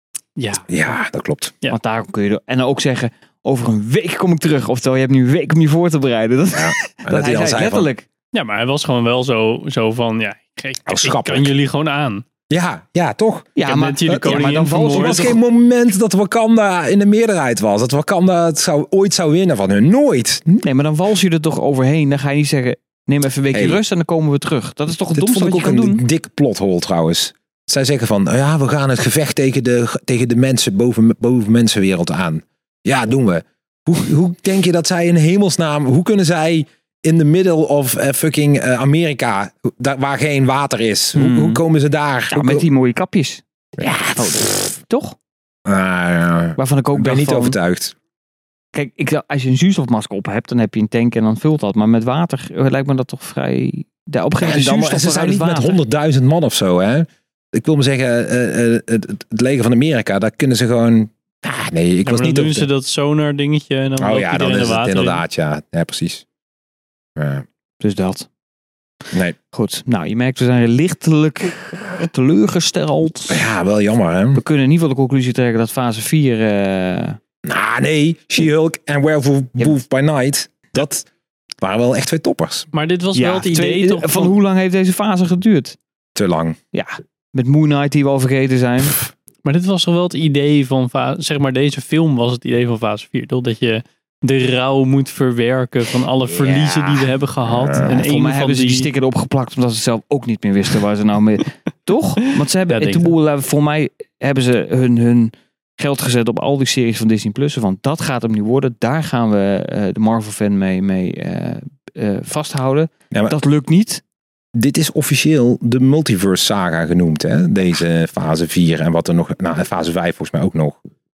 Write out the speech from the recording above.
ja, Ja, dat klopt. Ja. Want daar kun je en dan ook zeggen, over een week kom ik terug. Oftewel, je hebt nu een week om je voor te bereiden. Dat, En dat, hij zei dan van, letterlijk. Ja, maar hij was gewoon wel zo, zo van, ja, ik, ik- Oh, ik schappelijk. kan jullie gewoon aan. ja, ja, toch? ja, heb maar, net hier de ja, maar koningin dan valt Er er was vermoord. toch- geen moment dat Wakanda in de meerderheid was. Dat Wakanda het zou, ooit zou winnen van hun. Nooit. Nee, maar dan wals je er toch overheen. Dan ga je niet zeggen, neem even een weekje Hey. rust en dan komen we terug. Dat is toch het Dit domste vond wat ik je ook kan een doen? dik plothole trouwens. Zij zeggen van, nou ja, we gaan het gevecht tegen de, tegen de mensen boven, boven mensenwereld aan. Ja, doen we. Hoe, hoe denk je dat zij in hemelsnaam, hoe kunnen zij in the middle of eh, fucking eh, Amerika, daar, waar geen water is, hoe, Mhm. hoe komen ze daar? Ja, Hoe Nou, met ko- die mooie kapjes. Oh, Ja, Toch? Ah, ja. Waarvan ik ook Ik ben dacht niet van, overtuigd. Kijk, ik, dacht, als je een zuurstofmasker op hebt, dan heb je een tank en dan vult dat. Maar met water eh, lijkt me dat toch vrij... Ja, op een En gegeven dan, moment zuurstof ze zijn eruit niet het water. met 100.000 man of zo, hè? Ik wil maar zeggen, eh, eh, het, het leger van Amerika, daar kunnen ze gewoon... Ah, nee, ik Ja, was maar niet dan op de- doen ze dat sonar dingetje en dan Oh loopt ja, dan iedereen is in het de water. in. inderdaad, ja. Ja, precies. Ja. Dus dat. Nee. Goed, nou je merkt we zijn lichtelijk teleurgesteld. ja, wel jammer, hè? We kunnen in ieder geval de conclusie trekken dat fase 4... eh, Nou, nee. She-Hulk en Werewolf Wolf by Night, dat waren wel echt twee toppers. Maar dit was wel het twee- idee toch van, hoe lang heeft deze fase geduurd? Te lang. Ja, met Moon Knight die we al vergeten zijn. Maar dit was toch wel het idee van, fa- zeg maar deze film was het idee van fase 4, toch? Dat je de rouw moet verwerken van alle Ja. verliezen die we hebben gehad. en En Nou, voor een mij van hebben ze die... die sticker erop geplakt, omdat ze zelf ook niet meer wisten waar ze nou mee... Toch? Want ze hebben, Ja, denk toen boel- eh, voor mij hebben ze hun, hun geld gezet op al die series van Disney+. Plus. Want dat gaat hem nu worden. Daar gaan we eh, de Marvel-fan mee, mee eh, eh, vasthouden. Ja, maar- Dat lukt niet. Dit is officieel de multiverse saga genoemd, hè? Deze fase 4 en wat er nog, nou, fase 5 volgens mij ook nog.